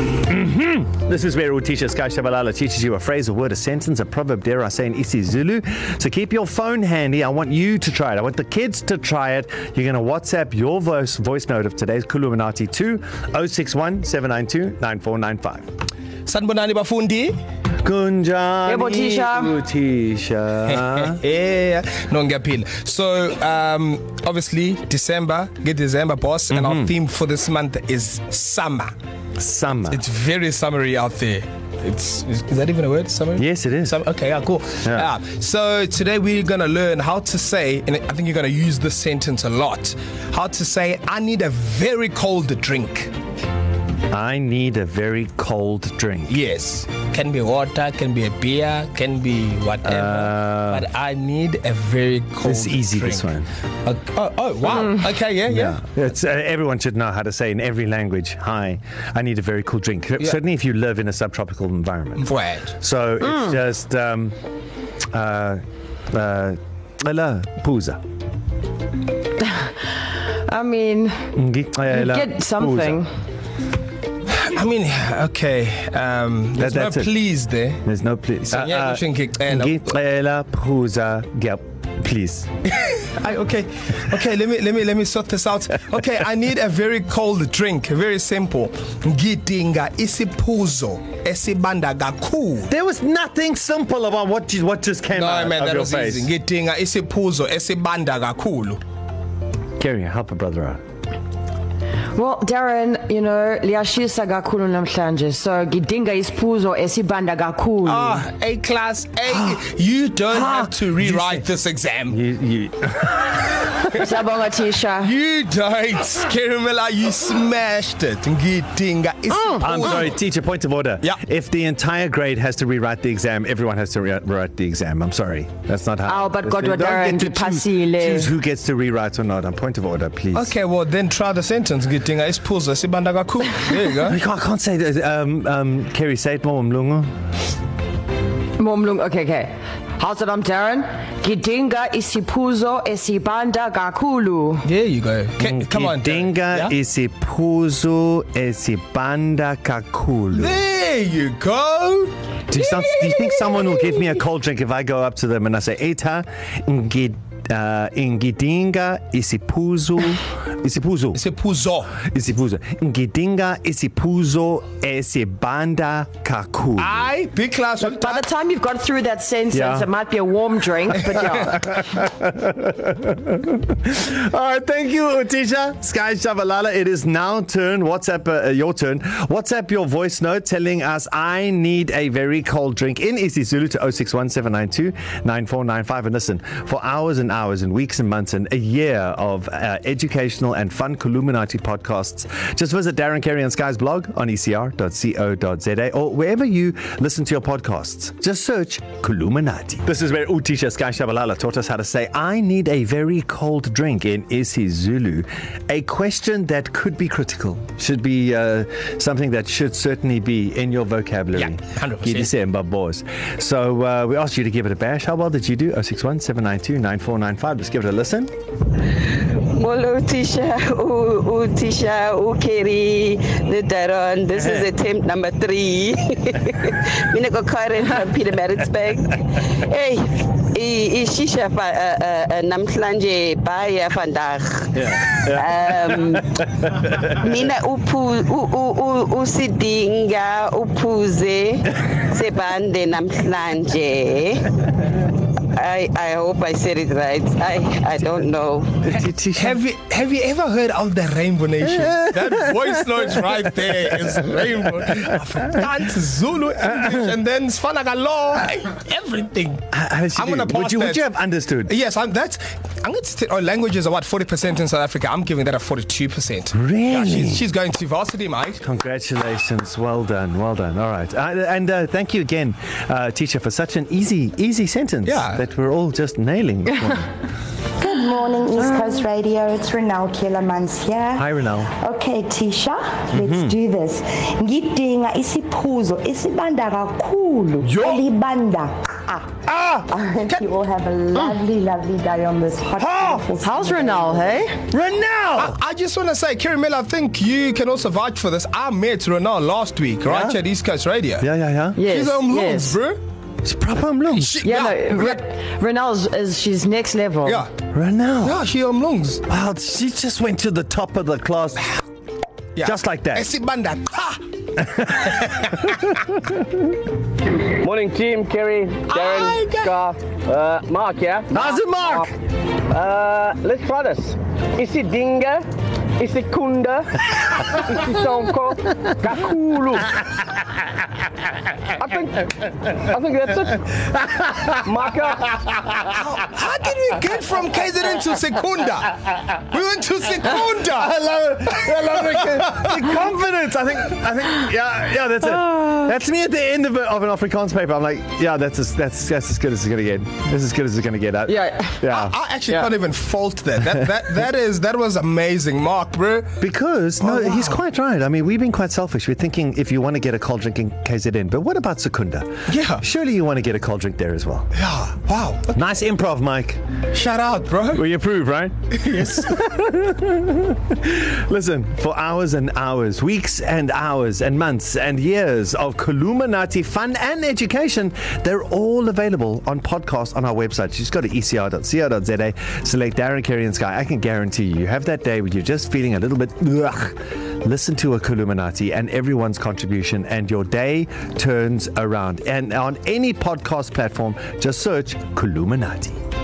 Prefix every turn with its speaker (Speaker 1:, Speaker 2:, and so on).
Speaker 1: This is where Utisha Sky Shabalala teaches you a phrase, a word, a sentence, a proverb, dare I say, in Isi Zulu. So keep your phone handy. I want you to try it. I want the kids to try it. You're going to WhatsApp your voice, voice note of today's Kuluminati oh to 061 792 9495.
Speaker 2: sanibonani bafundi
Speaker 1: Kunjani.
Speaker 3: Yebo, Tisha.
Speaker 1: Utisha.
Speaker 2: yeah Eh, no ngiyaphila so um obviously december nge-december boss mm-hmm. and our theme for this month is summer
Speaker 1: Summer.
Speaker 2: it's very summery out there it's is, is that even a word summer
Speaker 1: Yes, it is.
Speaker 2: Some, okay, yeah, cool.
Speaker 1: Yeah.
Speaker 2: Yeah. Yeah. So today we're going to learn how to say, and I think you're going to use this sentence a lot, how to say, I need a very cold drink.
Speaker 1: I need a very cold drink.
Speaker 2: Yes. Can be water, can be a beer, can be whatever.
Speaker 1: Uh,
Speaker 2: Uh, but I need a very cold
Speaker 1: This is easy,
Speaker 2: drink.
Speaker 1: this one.
Speaker 2: Okay. Oh, oh, wow. Mm. Okay, yeah, yeah.
Speaker 1: It's, uh, everyone should know how to say in every language, hi, I need a very cool drink. Yeah. Certainly if you live in a subtropical environment.
Speaker 2: yeah. Right.
Speaker 1: So mm.
Speaker 3: Hmm.
Speaker 1: it's just um, uh, uh, Ngicela phuza.
Speaker 3: I mean,
Speaker 1: Ngicela
Speaker 3: get something.
Speaker 1: phuza.
Speaker 2: I mean, okay. Um, there's that,
Speaker 1: that's
Speaker 2: no
Speaker 1: it.
Speaker 2: please there.
Speaker 1: There's no uh, please.
Speaker 2: So, yeah, kusho ngicela.
Speaker 1: Ngicela phuza. Yep. Please.
Speaker 2: I, okay, okay. Let me let me let me sort this out. Okay, I need a very cold drink. Very simple. Ngidinga isiphuzo esibanda kakhulu.
Speaker 1: There was nothing simple about what you, what just came
Speaker 2: No,
Speaker 1: out
Speaker 2: man,
Speaker 1: of
Speaker 2: that
Speaker 1: your
Speaker 2: was
Speaker 1: face.
Speaker 2: easy. Ngidinga isiphuzo esibanda kakhulu.
Speaker 1: Kerry, help a brother out.
Speaker 3: Well, Darren, you know, liyashisa kakhulu namhlanje. So gidinga isiphuzo esibanda kakhulu.
Speaker 2: Ah, A class A. you don't have to rewrite this exam.
Speaker 1: You, you,
Speaker 3: Sabonga Tisha.
Speaker 2: You don't, Kirimela. You smashed it. Ngidinga isiphuzo.
Speaker 1: I'm sorry, teacher, point of order.
Speaker 2: Yeah.
Speaker 1: If the entire grade has to rewrite the exam, everyone has to rewrite the exam. I'm sorry. That's not how.
Speaker 3: Oh, but
Speaker 1: That's-
Speaker 3: Godwa
Speaker 1: don't
Speaker 3: Darren,
Speaker 1: get to choose,
Speaker 3: ngipasile.
Speaker 1: choose who gets to rewrite or not. On point of order, please.
Speaker 2: Okay, well then try the sentence. Ngidinga isiphuzo esibanda kakhulu. There you go.
Speaker 1: We can't, I can't say that. Um, um, Kerry, say it more, Mlungu.
Speaker 3: Momlung. Okay, okay. How's it, I'm Darren? Gidinga isiphuzo esibanda kakhulu.
Speaker 2: There you go. Can, mm, come on, Darren.
Speaker 1: Dinga isipuzu esibanda kakulu.
Speaker 2: There you go.
Speaker 1: Do you, some, do you think someone will give me a cold drink if I go up to them and I say, Eta, ngid, uh, ngidinga isipuzu, isipuzu.
Speaker 2: Sephuzo.
Speaker 1: isibuzo ngidinga isiphuzo esibanda kakhulu
Speaker 2: I big class.
Speaker 3: By the time you've got through that sentence,
Speaker 1: Yeah.
Speaker 3: yeah. it might be a warm drink, but yeah.
Speaker 1: all right thank you utisha sky shavalala it is now turn whatsapp uh, your turn whatsapp your voice note telling us i need a very cold drink in isizulu to 0617929495 and listen for hours and hours and weeks and months and a year of uh, educational and fun Columinati podcasts just visit Darren Carey and Sky's blog on E ecr.co.za or wherever you listen to your podcasts. Just search Kuluminati. This is where Utisha Sky Shabalala taught us how to say, I need a very cold drink in isiZulu. A question that could be critical, should be uh, something that should certainly be in your vocabulary.
Speaker 2: Yeah, 100%.
Speaker 1: December boys. So uh, we asked you to give it a bash. How well did you do? 061 792 9495. Let's give it a listen.
Speaker 4: Molo Tisha, ooh, ooh, Tisha, ooh, Kerry, the Daron. This is attempt number three. Mina got Karen from Peter Maritzburg. Hey, i- i- Shisha fa- uh, uh, uh, namhlanje baya vandag. Um, mina uphu- u- u- u- usidinga uphuze sebande namhlanje. I, I hope I said it right. I, I don't know.
Speaker 2: Have you have you ever heard of the Rainbow Nation? that voice note right there is Rainbow. Afrikaans, Zulu, English, and then Sfanagalo, everything.
Speaker 1: How'd you
Speaker 2: I'm gonna
Speaker 1: do?
Speaker 2: pass
Speaker 1: would you, would
Speaker 2: that.
Speaker 1: you have understood?
Speaker 2: Uh, Yes, I'm, that's. I'm going to say oh, language is about 40% in South Africa. I'm giving that a 42%. Yeah,
Speaker 1: Really?
Speaker 2: she's, she's going to varsity, mate.
Speaker 1: Congratulations. Well done. Well done. All right. Uh, and uh, thank you again, uh, teacher, for such an easy, easy sentence
Speaker 2: Yeah.
Speaker 1: that we're all just nailing. this morning.
Speaker 5: Good morning, East Coast Radio. It's Renal Kielemans here.
Speaker 1: Hi, Renal.
Speaker 5: Okay, Tisha, let's mm-hmm. do this. Ngidinga isiphuzo esibanda kakhulu
Speaker 1: Yo.
Speaker 5: elibanda
Speaker 2: Ah!
Speaker 5: I hope you all have a lovely, lovely day on this hot,
Speaker 2: Ah.
Speaker 5: beautiful
Speaker 3: How's
Speaker 5: Sunday.
Speaker 3: Renal, hey?
Speaker 1: Renal!
Speaker 2: I just want to say, Kerry Miller, I think you can also vouch for this. I met Renal last week, right
Speaker 1: Yeah?
Speaker 2: here at East Coast Radio.
Speaker 1: Yeah, yeah, yeah.
Speaker 3: Yes.
Speaker 2: She's on
Speaker 3: yes.
Speaker 2: loans, bro.
Speaker 1: It's proper lungs.
Speaker 2: She,
Speaker 3: Yeah, no,
Speaker 2: yeah,
Speaker 3: Re- Renal's is she's next level.
Speaker 2: yeah,
Speaker 1: Renal.
Speaker 2: yeah, she on loans.
Speaker 1: Wow, she just went to the top of the class.
Speaker 2: Yeah.
Speaker 1: Just like that.
Speaker 2: Esibanda. Ah!
Speaker 6: Morning, team. Kerry,
Speaker 4: Ah!
Speaker 2: Hi,
Speaker 6: Darren,
Speaker 2: Ke-
Speaker 6: Scar, uh, Mark, yeah?
Speaker 1: How's it, Mark?
Speaker 2: Oh,
Speaker 6: Uh, let's try this. Isi Dinga, Isi Kunda, Isi Sonko, Kakulu. I think, I think that's it. Maka,
Speaker 2: oh, How did we get from KZN to Secunda? We went to
Speaker 1: I
Speaker 2: Secunda.
Speaker 1: love it. I love it. The confidence. I think. I think. Yeah. Yeah. That's it.
Speaker 3: Ah.
Speaker 1: That's me at the end of, a, of an Afrikaans paper. I'm like, yeah. That's as, that's that's as good as it's gonna get. That's as good as it's gonna get. I,
Speaker 3: Yeah.
Speaker 1: Yeah.
Speaker 2: I actually can't even fault that. That that that is that was amazing, Mark, bro.
Speaker 1: Because no,
Speaker 2: Oh, wow.
Speaker 1: he's quite right. I mean, we've been quite selfish. We're thinking if you want to get a cold drink in KZN, but what about Secunda?
Speaker 2: Yeah.
Speaker 1: Surely you want to get a cold drink there as well.
Speaker 2: Yeah, wow.
Speaker 1: Nice improv, Mike.
Speaker 2: Shout out, bro.
Speaker 1: We approve, right?
Speaker 2: Yes.
Speaker 1: Listen, for hours and hours, weeks and hours and months and years of Kaluminati fun and education, they're all available on podcast on our website. Just go to E ecr.co.za, select Darren, Kerry, and Sky. I can guarantee you, you have that day when you're just feeling a little bit ugh. Listen to a Kaluminati and everyone's contribution, and your day turns around. And on any podcast platform, just search Kaluminati.